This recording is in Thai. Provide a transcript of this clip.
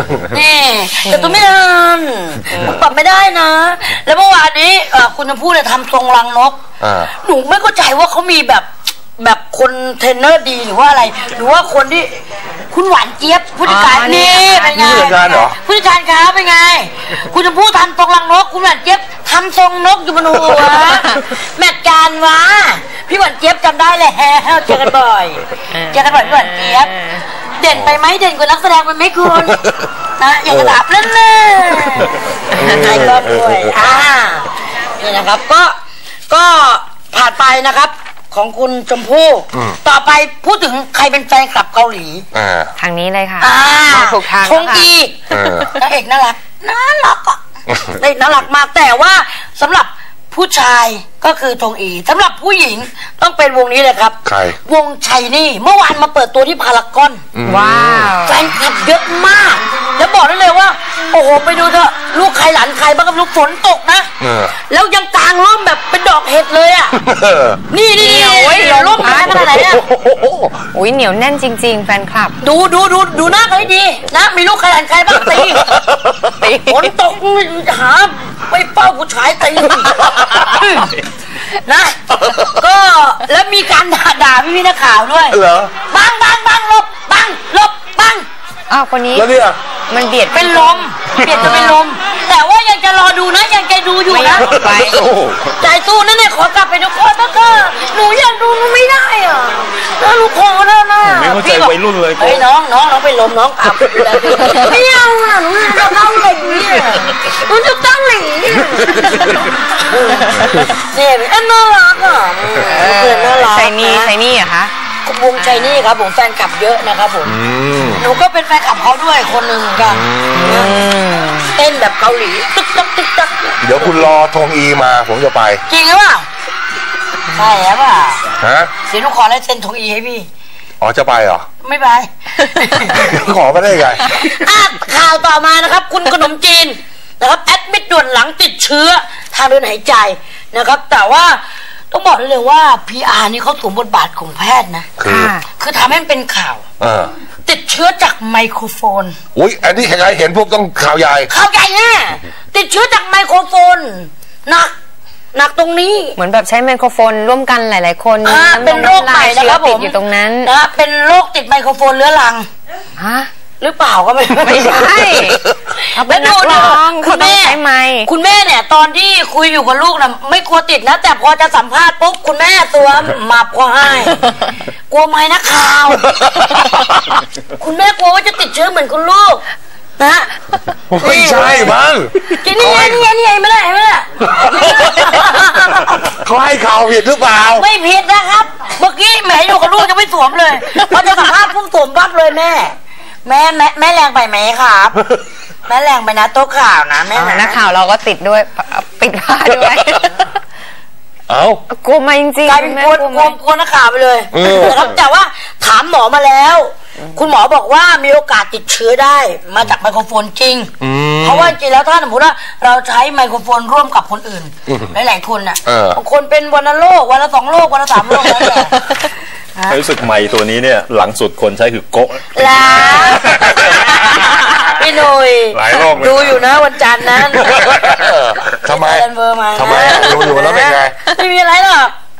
นี่แต่ตัวไม่ทันปรับไม่ได้นะ แล้วเมื่อวานนี้เอ่อคุณชมพู่เนี่ยทำทรงรังนก อ่า หนูไม่เข้าใจว่าเขามีแบบแบบคนเทรนเนอร์ดีหรือว่าอะไร หรือว่าคนที่คุณหวานเจี๊ยบผู้จัดการอ๋อนี่นี่นะคะเป็นไงผู้จัดการเหรอ ชมพู่ทำทรงรังนกคุณหวานเจี๊ยบทำทรงนกอยู่บนหัวแมทการวะพี่หวานเจี๊ยบจำได้เลยเจอกันบ่อยเจอกันบ่อยพี่หวานเจี๊ยบเด่นไปไหมเด่นกว่านักแสดงไปไหมคุณนะอย่ากระดาบนั่นเลยไอ้ก็ด้วยอ่านี่นะครับก็ก็ผ่านไปนะครับของคุณชมพู่ต่อไปพูดถึงใครเป็นแฟนคลับเกาหลีอ่าทางนี้เลยค่ะอ่าถูกทางทแล้วงค่ะอีเออนางเอกน่ารัก น่ารักอะนางเอกน่ารักมากแต่ว่าสำหรับผู้ชายก็คือทงอีสำหรับผู้หญิงต้องเป็นวงนี้เลยครับ ใคร วงชัยนี่ เมื่อวานมาเปิดตัวที่พารากอนว้าวแฟนคลับเยอะมาก แล้วบอกได้เลยว่า โอ้โหไปดูเถอะลูกใครหลานใครบ้างกับลูกฝนตกนะเออ แล้วยังกลางร่มแบบเป็นดอกเห็ดเลยอะเออนี่นี่นี่โอ้ยร่มขนาดไหนเนี่ยอุ้ยเหนียวแน่นจริง ๆ แฟนคลับ ดูดูดูดูหน้ากันให้ดีนะมีลูกใครหลานใครบ้างตีตี ฝนตกหาไปเป้าผู้ชายตีนะ ก็แล้วมีการด่าด่าพี่พี่ๆนักข่าวด้วยเหรอ บังบังบังหลบบังหลบบัง อ้าวคนนี้ แล้วเนี่ย มันเบียดเป็นลมเปลี่ยนจะเป็นลม แต่ว่ายังจะรอดูนะ ยังจะดูอยู่ไม่นะออกไปใจสู้นั่นเนี่ยขอกลับไปดูโค้ชก็คือหนูอยากดูหนูไม่ได้อะถ้าลูกโค้ชนะนะไม่เข้าใจพี่บอกวัยรุ่นเลยเฮ้ยน้องน้องน้องเป็นลมน้องอับไม่เอาอะหนูจะเกาหลีอะหนูจะเกาหลีเนี่ยเอ็นน่ารักอะเพื่อนน่ารักไชนี่ไชนี่เหรอะคะ วงไชนี่ครับผมแฟนคลับเยอะนะครับผมอืมหนูก็เป็นแฟนคลับเขาด้วยคนหนึ่งเหมือนกันเต้นแบบเกาหลีตึ๊กตักตึ๊กตักเดี๋ยวคุณรอธงอีมาผมจะไป จริงหรือเปล่าใช่หรือเปล่าฮะเดี๋ยวหนูขอลายเซ็นทงอีให้พี่อ๋อจะไปเหรอไม่ไปขอมาได้ไงอะข่าวต่อมานะครับ คุณขนมจีนนะครับแอดมิดด่วนหลังติดเชื้อทางเดินหายใจนะครับ แต่ว่า ต้องบอกได้เลยว่า PR นี่เขาสวมบทบาทของแพทย์นะ คือค่ะคือทำให้มันเป็นข่าว เออติดเชื้อจากไมโครโฟน อุ้ยอันนี้ใครๆเห็นพวกต้องข่าวใหญ่ข่าวใหญ่แน่ติดเชื้อจากไมโครโฟนหนักหนักตรงนี้ เหมือนแบบใช้ไมโครโฟนร่วมกันหลาย ๆ คนอ่าำเป็นโรคใหม่นะครับผติดมอยู่ตรงนั้น นะเป็นโรคติดไมโครโฟนเรื้อรัง ฮะ หรือเปล่าก็ไม่ไม่ใช่เขาเป็นนักร้องคุเขาณต้องแม่ใช้ไมค์คุณแม่เนี่ย ตอนที่คุยอยู่กับลูกนะไม่กลัวติดนะ แต่พอจะสัมภาษณ์ปุ๊บคุณแม่ตัวหมับก็ให้ กลัวไหมนักข่าว คุณแม่กลัวว่าจะติดเชื้อเหมือนคุณลูกนะไม่ใช่มั้งกินนี่ไงนี่ไงนี่ไงไม่ได้ไม่ได้เขาให้ข่าวผิดหรือเปล่า ไม่ผิดนะครับ เมื่อกี้แหมอยู่กับลูกจะไม่สวมเลยพอจะสัมภาษณ์ปุ๊บสวมปั๊บเลยแม่ แม่แม่แม่แรงไปไหมครับ แม่แรงไปนะโต๊ะข่าวนะแม่อ๋อนะนักข่าวเราก็ติดด้วยปิดผ้าด้วย เอ้ากลัวไหมาจริงๆกลายเป็นคุณแม่กลัวกลัวกไหมลัวกลัวนักข่าวไปเลยเออนะครับแต่ว่าถามหมอมาแล้ว คุณหมอบอกว่ามีโอกาสติดเชื้อได้มาจากไมโครโฟนจริง เพราะว่าจริงๆแล้วถ้าสมมติว่าเราใช้ไมโครโฟนร่วมกับคนอื่นหลายๆคนน่ะเออบางคนเป็นวันละโรควันละสองโรควันละสามโรคแล้วแต่ รู้สึกใหม่ตัวนี้เนี่ยหลังสุดคนใช้คือโกะแล้วพี่หนุ่ยหลายโรคเลยดูอยู่นะวันจันทร์นั้นทำไมเดินเบอร์มาทำไมดูอยู่แล้วเป็นไงไม่มีอะไรหรอก